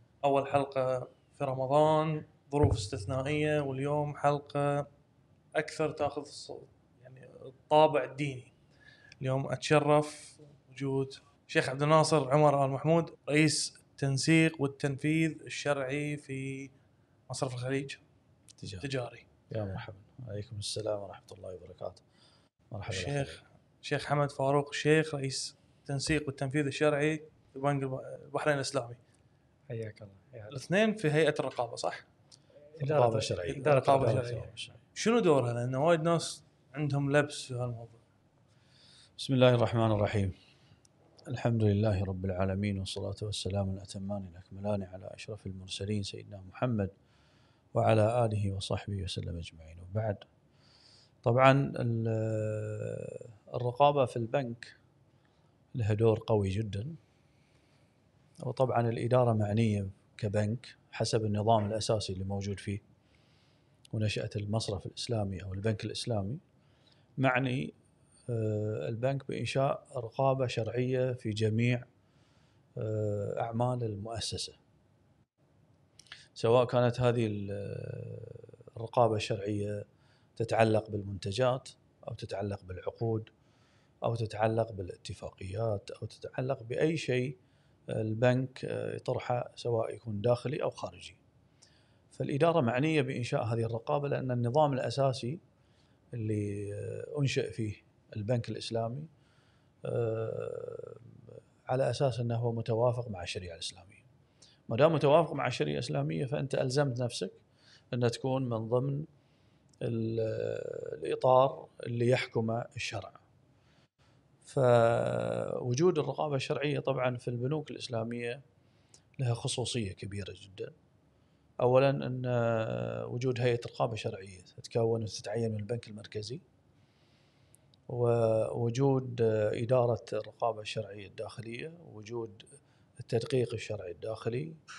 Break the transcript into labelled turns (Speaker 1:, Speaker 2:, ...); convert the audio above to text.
Speaker 1: أول حلقة في رمضان ظروف استثنائية واليوم حلقة أكثر تأخذ الصوت يعني الطابع الديني. اليوم أتشرف وجود شيخ عبد الناصر عمر آل محمود رئيس التنسيق والتنفيذ الشرعي في مصرف الخليج.
Speaker 2: تجاري.
Speaker 1: التجاري
Speaker 2: يا مرحبا. عليكم السلام ورحمة الله وبركاته. مرحبا.
Speaker 1: الشيخ شيخ حمد فاروق الشيخ رئيس التنسيق والتنفيذ الشرعي في بنك البحرين الإسلامي
Speaker 3: حياك الله
Speaker 1: الاثنين في هيئة الرقابة صح؟ إدارة الشرعية.
Speaker 2: الرقابة الشرعية.
Speaker 1: شنو دورها؟ لأن وايد ناس عندهم لبس في هالموضوع
Speaker 2: بسم الله الرحمن الرحيم الحمد لله رب العالمين والصلاة والسلام الأتمان الأكملان على أشرف المرسلين سيدنا محمد وعلى آله وصحبه وسلم أجمعين وبعد طبعا ال- الرقابة في البنك لها دور قوي جدا. وطبعا الإدارة معنية كبنك حسب النظام الأساسي اللي موجود فيه. ونشأة المصرف الإسلامي أو البنك الإسلامي معني آه، البنك بإنشاء رقابة شرعية في جميع آه، أعمال المؤسسة. سواء كانت هذه ال- الرقابة الشرعية تتعلق بالمنتجات أو تتعلق بالعقود أو تتعلق بالاتفاقيات أو تتعلق بأي شيء البنك آه، يطرحه سواء يكون داخلي أو خارجي. فالإدارة معنية بإنشاء هذه الرقابة لأن النظام الأساسي اللي آه، أنشئ فيه البنك الإسلامي آه، على أساس أنه هو متوافق مع الشريعة الإسلامية. ما دام متوافق مع الشريعة الإسلامية فأنت ألزمت نفسك أن تكون من ضمن ال- الإطار اللي يحكمه الشرع. فوجود الرقابة الشرعية طبعا في البنوك الإسلامية لها خصوصية كبيرة جدا. اولا أن وجود هيئة رقابة شرعية تتكون وتتعين من البنك المركزي ووجود إدارة الرقابة الشرعية الداخلية وجود التدقيق الشرعي الداخلي.